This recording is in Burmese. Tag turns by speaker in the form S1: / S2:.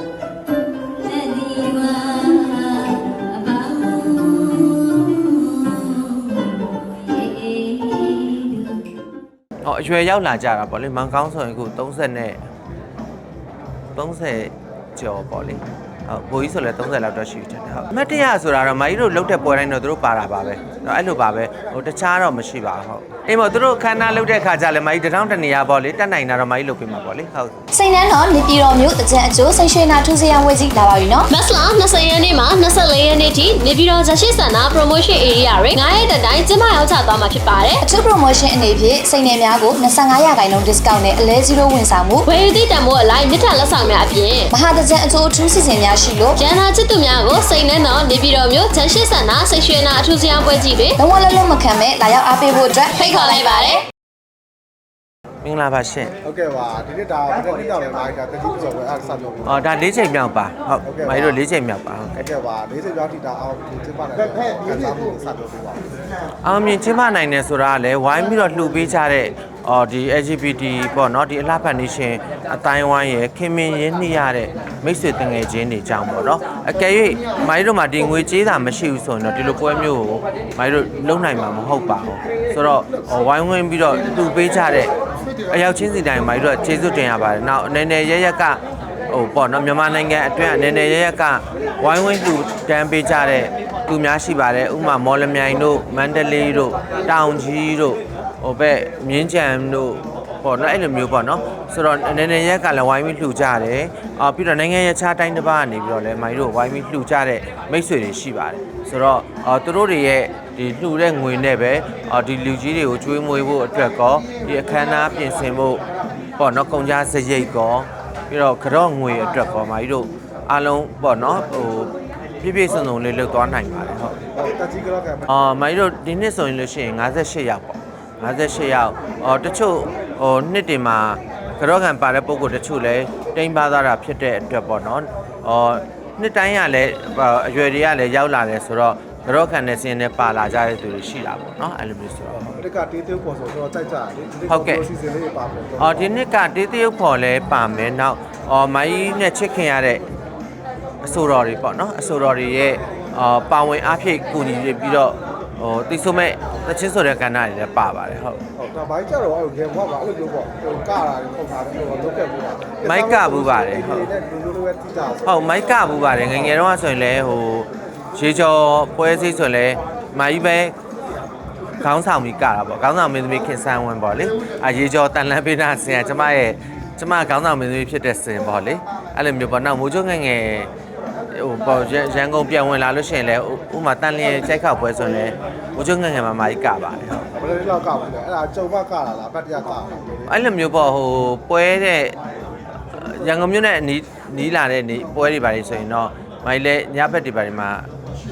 S1: ဟောအရွယ်ရောက်လာကြတာပေါ့လေမန်ကောင်းဆိုရင်အခု30နဲ့30ကျော်ပေါ့လေ ဟုတ်ဘိုးကြီးဆိုလည်း30လောက်တော့ရှိတယ်ဟုတ်အမတ်တရဆိုတာတော့မကြီးတို့လုတ်တဲ့ပွဲတိုင်းတော့သူတို့ပါတာပါပဲအဲ့လိုပါပဲဟိုတခြားတော့မရှိပါဘူးဟုတ်အိမ်မို့သူတို့ခန္ဓာလုတ်တဲ့ခါကျလည်းမကြီးတထောင်တနေရပေါ့လေတက်နိုင်တာတော့မကြီးလုတ်ပေးမှာပေါ့လေဟုတ်
S2: စိန်နန်းတော်နေပြည်တော်မြို့တကြံအကျိုးစိန်ရွှေနာထူးစရန်ဝေကြီးလာပါပြီနော်
S3: မတ်လ20ရက်နေ့မှ24ရက်နေ့ထိနေပြည်တော်ဇရှိစန္ဒ promotion area တွေ9ရက်တိုင်ကျင်းပရောက်ချသွားမှာဖြစ်ပါတယ်
S2: အထူး promotion အနေဖြင့်စိန်နယ်များကို25ရာခိုင်နှုန်း discount နဲ့အလဲ0ဝန်ဆောင်မှု
S3: ဝယ်ယူသည့်တန်ဖိုးအလိုက်မြစ်ထလက်ဆောင်များအပြင်
S2: မဟာတကြံအကျိုးအထူးစီစဉ်များရှိလို့
S3: ရန်နာချစ်သူများကိုစိတ်နှဲတော်နေပြည်တော်မြို့ဇရှိစန္ဒစိတ်ရွှေနာအထူးစရန်ပွဲကြီးတွေ
S2: လုံးဝလုံးလုံးမခံမဲ့လာရောက်အားပေးဖို့အတွက်
S3: ဖိတ်ခေါ်လိုက်ပါတယ်
S1: မင်္ဂလာပါရှင်
S4: ဟုတ်ကဲ့ပါဒီနေ့ဒါတစ်နေ့တော့လည်းလာတာတတိပစောပဲအဲ့ဒါစပြောပြီး
S1: အော်ဒါ၄ချိန်မြောက်ပါဟုတ်မကြီးတို့၄ချိန်မြောက်ပါဟုတ်
S4: ဟုတ်ကဲ့ပါ၄စိတ်ကြောင်းထိတာအောင်ဒီကျင်းပတယ်ဖက်ဒီနေ့ကိုစပြောပြီးပါ
S1: အောင်မြင်ချင်းမနိုင်တယ်ဆိုတာကလည်းဝိုင်းပြီးတော့လှူပေးကြတဲ့အော်ဒီ LGBT ပေါ့နော်ဒီအလှဖန်နေရှင်အတိုင်းဝိုင်းရဲ့ခင်မင်ရင်းနှီးရတဲ့မိတ်ဆွေတငယ်ချင်းတွေကြောင့်ပေါ့နော်အကယ်၍မိုင်းတို့မှာဒီငွေကြေးတာမရှိဘူးဆိုရင်တော့ဒီလိုပွဲမျိုးကိုမိုင်းတို့လုံနိုင်မှာမဟုတ်ပါဘူးဆိုတော့ဟိုဝိုင်းဝန်းပြီးတော့လှူပေးကြတဲ့အရောက်ချင်းစီတိုင်းမိုင်းတို့ကကျေးဇူးတင်ရပါတယ်နောက်အနေနဲ့ရရက်ကဟိုပေါ့နော်မြန်မာနိုင်ငံအတွင်းအနေနဲ့ရရက်ကဝိုင်းဝန်းသူတန်းပေးကြတဲ့သူများရှိပါတယ်ဥပမာမော်လမြိုင်တို့မန္တလေးတို့တောင်ကြီးတို့ ဟိုဘက်မြင်းကြံတို့ပေါ့နော်အဲ့လိုမျိုးပေါ့နော်ဆိုတော့အနေနဲ့ရက်ကလည်းဝိုင်းပြီးလှူကြတယ်အာပြီးတော့နိုင်ငံရခြားတိုင်းတစ်ပါးကနေပြီးတော့လည်းမိုင်းတို့ဝိုင်းပြီးလှူကြတဲ့မိတ်ဆွေတွေရှိပါတယ်ဆိုတော့အာသူတို့တွေရဲ့ဒီလှူတဲ့ငွေနဲ့ပဲအာဒီလူကြီးတွေကိုကျွေးမွေးဖို့အတွက်ကောဒီအခမ်းအနားပြင်ဆင်ဖို့ပေါ့နော်ကုန်ကြစရိတ်ကောပြီးတော့ကတော့ငွေအတွက်ကောမာကြီးတို့အားလုံးပေါ့နော်ဟိုပြည့်ပြည့်စုံစုံလေးလုပ်သွားနိုင်ပါတယ်ဟုတ်
S4: တက်ကြီးကတော့ကဲ
S1: အာမာကြီးတို့ဒီနှစ်ဆိုရင်လို့ရှိရင်58ရောက်ပေါ့ 58ရောက်အော်တချို့ဟိုနှစ်တင်မှာကတော့ခံပါတဲ့ပုံကိုတချို့လဲတိမ်ပါသွားတာဖြစ်တဲ့အတွက်ပေါ့နော်အော်နှစ်တိုင်းကလည်းအရွယ်တွေကလည်းရောက်လာတယ်ဆိုတော့ကတော့ခံတဲ့စင်းနဲ့ပါလာကြတဲ့သူတွေရှိတာပေါ့နော်အဲ့လိုမျိုးဆိုတော့
S4: ဒီကတေးသေးပေါ်ဆိုတော့ကြိုက်ကြတယ်ဒီနေ့
S1: ဟုတ်ကဲ့
S4: စီစဉ်လေးပါမယ်
S1: အော်ဒီနှစ်ကတေးသေးရုပ်ဖော်လဲပါမယ်နောက်အော်မိုင်းနဲ့ချစ်ခင်ရတဲ့အဆိုတော်တွေပေါ့နော်အဆိုတော်တွေရဲ့အာပါဝင်အားဖြည့်ကူညီပြီးတော့ ဟိုတိတ်ဆိုမဲ့သချင်းဆိုတဲ့ကဏ္ဍတွေလည်းပါပါတယ်ဟုတ်
S4: ဟုတ်ဒါဘိုင်းကြတော့အဲ့ဂေမ်ဘောကအဲ့လိုမျိုးပေါ့ဟိုကတာတွေပုံထားတယ်ဟိုလုတ်ခဲ့ဘူးပါ
S1: မိုက်ကဘူးပါတယ်ဟုတ်
S4: ဒီနေ့လူလူပဲတိတာဆို
S1: ဟုတ်မိုက်ကဘူးပါတယ်ငယ်ငယ်တော့ဆိုရင်လည်းဟိုရေကျော်ပွဲစည်းဆိုရင်လည်းမိုင်းပဲခေါင်းဆောင်ပြီးကတာပေါ့ခေါင်းဆောင်မင်းသမီးခင်ဆန်းဝင်းပေါ့လေအာရေကျော်တန်လန်းပေးတာဆင်ကကျမရဲ့ကျမခေါင်းဆောင်မင်းသမီးဖြစ်တဲ့ဆင်ပေါ့လေအဲ့လိုမျိုးပေါ့နောက်မိုးချိုးငယ်ငယ် ဟိုပေါ့ရန်ရန်ကုန်ပြန်ဝင်လာလို့ရှိရင်လည်းဥဥမာတန်လျင်ကြိုက်ခောက်ပွဲဆိုရင်လည်းဦးကျုံငယ်ငယ်မှာမာကြီးကပါတယ်ဟုတ်
S4: ဘယ်လိုလောက်ကဘူးလဲအဲ့ဒါကြုံမကလာလားအပတ်တရကလာ
S1: အဲ့လိုမျိုးပေါ့ဟိုပွဲတဲ့ရန်ကုန်မြို့နဲ့နီးနီးလာတဲ့နေပွဲတွေပါလေဆိုရင်တော့မိုင်းလည်းညဘက်တွေပါတွေမှာ